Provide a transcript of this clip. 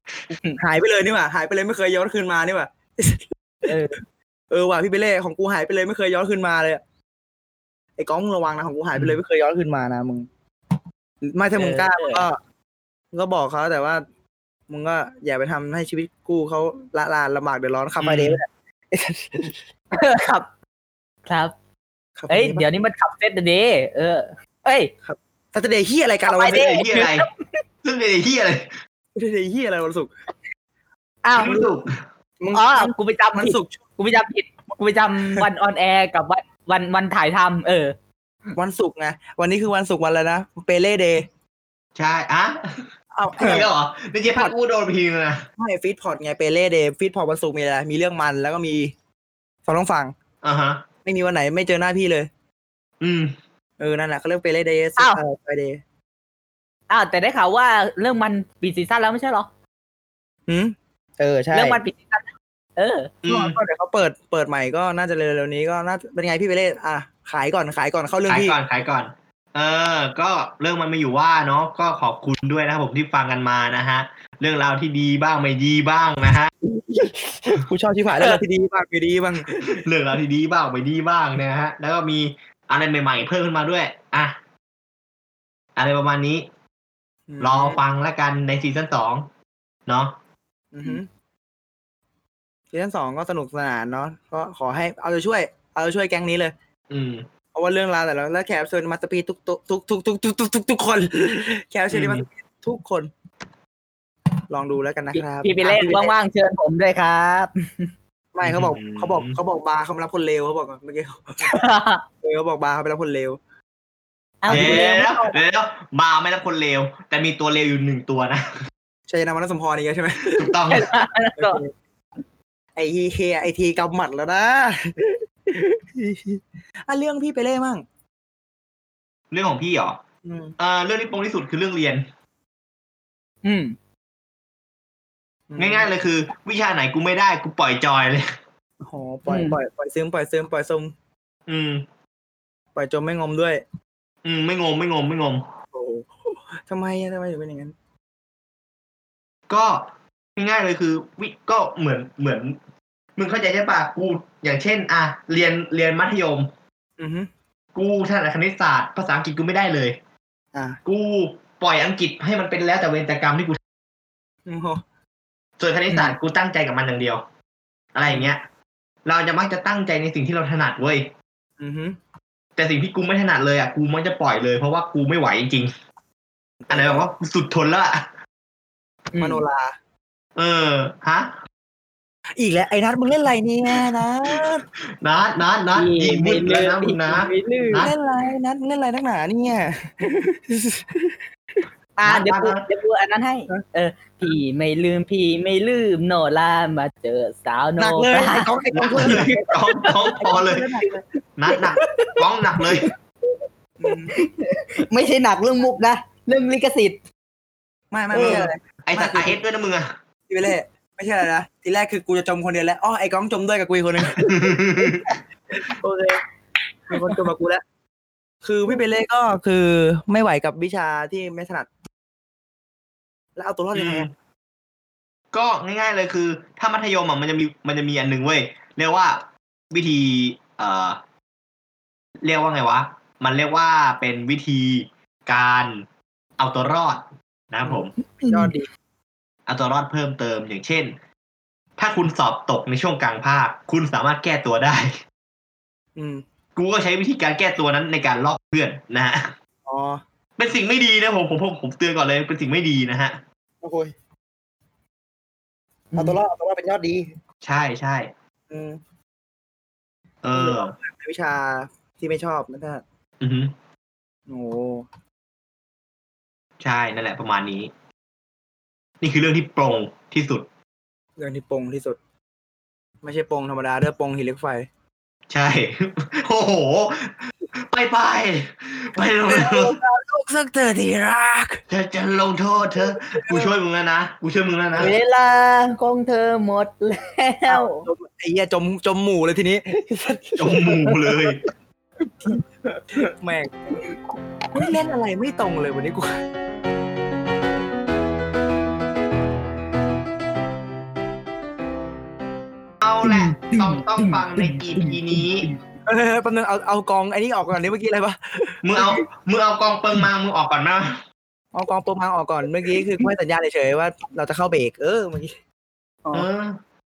หายไปเลยนี่หว่าหายไปเลยไม่เคยย้อนคืนมานี่หว่า เออ เออว่ะพี่เปเล่ของกูหายไปเลยไม่เคยย้อนคืนมาเลยอะไอ้ก้องมึงระวังนะของกูหายไปเลยไม่เคยย้อนคืนมานะมึงไม่ถ้ามึงกล้ามึงก็มึงก็บอกเขาแต่ว่า มึงก็อย่าไปทำให้ชีวิตกูเขาละลานลำบากเดือดร้อนขับไปเดฟ ครับ ครับ ขับ เอ้ยเดี๋ยวนี้มันขับเซตเดย์เออ เอ้ย ซัตเดย์เฮียอะไรกันเราวัน ไม่ได้เฮียอะไรซึ่งไม่ได้เฮียอะไร ซัตเดย์เฮียอะไรวันศุกร์ อ้าว ไม่รู้สึก มึง อ๋อกูไปจำ มัน ผิด ศุกร์ กูไปจำผิดกูไปจำวันออนแอร์กับวันวันวันถ่ายทำเออ วันศุกร์ไงวันนี้คือวันศุกร์วันอะไรนะเปเล่เดย์ ใช่อะ เอา นี่เหรอนี่เจ๊พัดกูโดนพิงนะ ไม่ฟีดพอร์ตไงเปเล่เดย์ฟีดพอร์ตวันศุกร์มีอะไรมีเรื่องมันแล้วก็มีฟังต้องฟัง อ่าฮะ ไม่มีวันไหนไม่เจอหน้าพี่เลย อืม เออ นั่นแหละเขาเรียกเปเล่เดย์ อ้าว เปเดย์ อ้าวแต่ได้ข่าวว่าเรื่องมันปิดซีซั่นแล้วไม่ใช่เหรอ หืมเออ ใช่ เรื่องมันปิดซีซั่นแล้วเออ อืม ก็เดี๋ยวเขาเปิดเปิดใหม่ก็น่าจะเร็วๆนี้ก็น่าเป็นไงพี่เปเล่อ่ะขายก่อนขายก่อนเข้าเรื่อง ขาย พี่ ก่อนขายก่อน เออ ก็เรื่องมันไม่อยู่ว่าเนาะก็ขอบคุณด้วยนะครับผมที่ฟังกันมานะฮะ เรื่องราวที่ดีบ้างไม่ดีบ้างนะฮะ กูชอบชิบหายเรื่องราวที่ดีบ้างไม่ดีบ้าง เรื่องราวที่ดีบ้างไม่ดีบ้างเนยนะฮะ แล้วก็มีอะไรใหม่ ๆ เพิ่มขึ้นมาด้วย อ่ะ อะไรประมาณนี้ รอฟังแล้วกันในซีซั่นสองเนาะ อือหือซีซั่นสองก็สนุกสนานเนาะก็ขอให้เอาใจช่วย เอาใจช่วยแก๊งนี้เลย อืม เพราะว่าเรื่องราวแต่ละแล้วแขกรับเชิญมาสปีทุกทุกทุกทุกทุกทุกทุกทุกทุกคน แขกรับเชิญมาสปีทุกคน ลองดูแล้วกันนะครับ พี่ไปเล่นว่างๆเชิญผมด้วยครับ ไม่เขาบอก อืม เขาบอกเขาบอกบาร์เขามารับคนเลวเขาบอกเมื่อกี้เออเขาบอกบาร์เขาไปรับคนเลว เอา เดี๋ พี่ไปเล่น ยวเดี๋ยวมาไม่รับคนเลวแต่มีตัวเลวอยู่หนึ่งตัวนะ ชัยนามวันสมพรอีกแล้วใช่ไหม ถูกต้อง ก็ ไอทีเคไอทีกำหมัดแล้วนะ อ่ะเรื่องพี่ไปเล่มั่ง เรื่องของพี่เหรอ อืม เออเรื่องที่ปรงที่สุดคือเรื่องเรียน อืม ง่ายๆเลยคือ วิชาไหนกูไม่ได้กูปล่อยจอยเลย โอ้โหปล่อย อืม ปล่อยปล่อยซึมปล่อยซึมปล่อยซึม อืม ปล่อยจมไม่งมด้วย อืม ไม่งมไม่งมไม่งม โอ้โหทำไมอะทำไมถึงเป็นอย่างนั้น ก็ง่ายๆเลยคือ วิก็เหมือนเหมือน มึงเข้าใจใช่ปะกู อย่างเช่น อ่ะเรียนเรียนมัธยม อือฮึ กูถนัดคณิตศาสตร์ ภาษาอังกฤษกูไม่ได้เลย อ่า กูปล่อยอังกฤษให้มันเป็นแล้วแต่เวรแต่กรรมที่กู โอ้โห ส่วนคณิตศาสตร์กูตั้งใจกับมันอย่างเดียว อะไรอย่างเงี้ย เราจะมักจะตั้งใจในสิ่งที่เราถนัดเว้ย อือฮึ แต่สิ่งที่กูไม่ถนัดเลยอ่ะกูมักจะปล่อยเลยเพราะว่ากูไม่ไหวจริงๆอันไหนแบบว่ากูสุดทนแล้วอะ มโนรา เออฮะ อีกแล้วไอ้นัทมึงเล่นอะไรเนี่ยนะ นัดนัดนัดอีมืดแล้วนะมึงนะ อีมืด นะ เล่นอะไรนัทมึงเล่นอะไรนักหนาเนี่ย อ่ะเดี๋ยวกู นะ เดี๋ยวกูอันนั้นให้ เออ พี่ไม่ลืมพี่ไม่ลืมโนรามาเจอสาวโน หนักเลย รา ไอ้ก้องไอ้ ห ก้อ นั ง กเลยก้องก้องพอเลยหนักหนักก้องหนักเลย ไม่ใช่หนักเรื่องมุกนะ เรื่องลิขสิทธิ์ ไม่ไม่ เออ ไม่ใช่อะไร ไอสัตว์ไอเอสด้วยนะมึงอะ พี่ไปเล่ไม่ใช่อะไรนะทีแรกคือกูจะจมคนเดียวแล้วอ๋อไอ้ก้องจมด้วยกับกูอีกคนนึง โอเคมีคนจมกับกูแล้วคือพี่ไปเล่ก็คือไม่ไหวกับวิชาที่ไม่ถนัด แล้วเอาตัวรอดยังไงอะ ก็ง่ายๆเลยคือ ถ้ามัธยมอะมันจะมีมันจะมีอันหนึ่งเว้ยเรียกว่าวิธี เอ่อ เรียกว่าไงวะ มันเรียกว่าเป็นวิธีการเอาตัวรอดนะครับผม ยอดดี เอาตัวรอดเพิ่มเติมอย่างเช่น ถ้าคุณสอบตกในช่วงกลางภาค คุณสามารถแก้ตัวได้ อืม กูก็ใช้วิธีการแก้ตัวนั้นในการลอกเพื่อนนะ ฮะ อ๋อ เป็นสิ่งไม่ดีนะผมผมผมผมเตือนก่อนเลยเป็นสิ่งไม่ดีนะฮะ โอ้โหเอาตัวรอดเอาตัวรอดเป็นยอดดี ใช่ใช่ อืม เออ วิชาที่ไม่ชอบนะท่าน อือฮึ โอ้โห ใช่นั่นแหละประมาณนี้ นี่คือเรื่องที่โปร่งที่สุด เรื่องที่ปงที่สุด ไม่ใช่ปงธรรมดาเด้อปงหินเหล็กไฟ ใช่ โอ้โห ไปไปไปลง โทษ ลูกสักเธอที่รัก จะจะลงโทษเธอ กูช่วยมึงแล้วนะ กูช่วยมึงแล้วนะ เวลาของเธอหมดแล้ว จมไอ้เหี้ยจมจมหมู่เลยทีนี้ จมมูกเลย แม่งไม่เล่นอะไรไม่ตรงเลยวันนี้กู เอาแหละต้องต้องฟังใน EP นี้ เออแป๊บนึงเอาเอากองไอ้นี่ออกก่อนนี่เมื่อกี้อะไรวะ มึงเอา มึงเอากองเปิงมา มึงออกก่อนนะ เอากองโปรมังออกก่อนเมื่อกี้คือกูให้สัญญาณเฉยๆว่าเราจะเข้าเบรกเออเมื่อกี้ เออ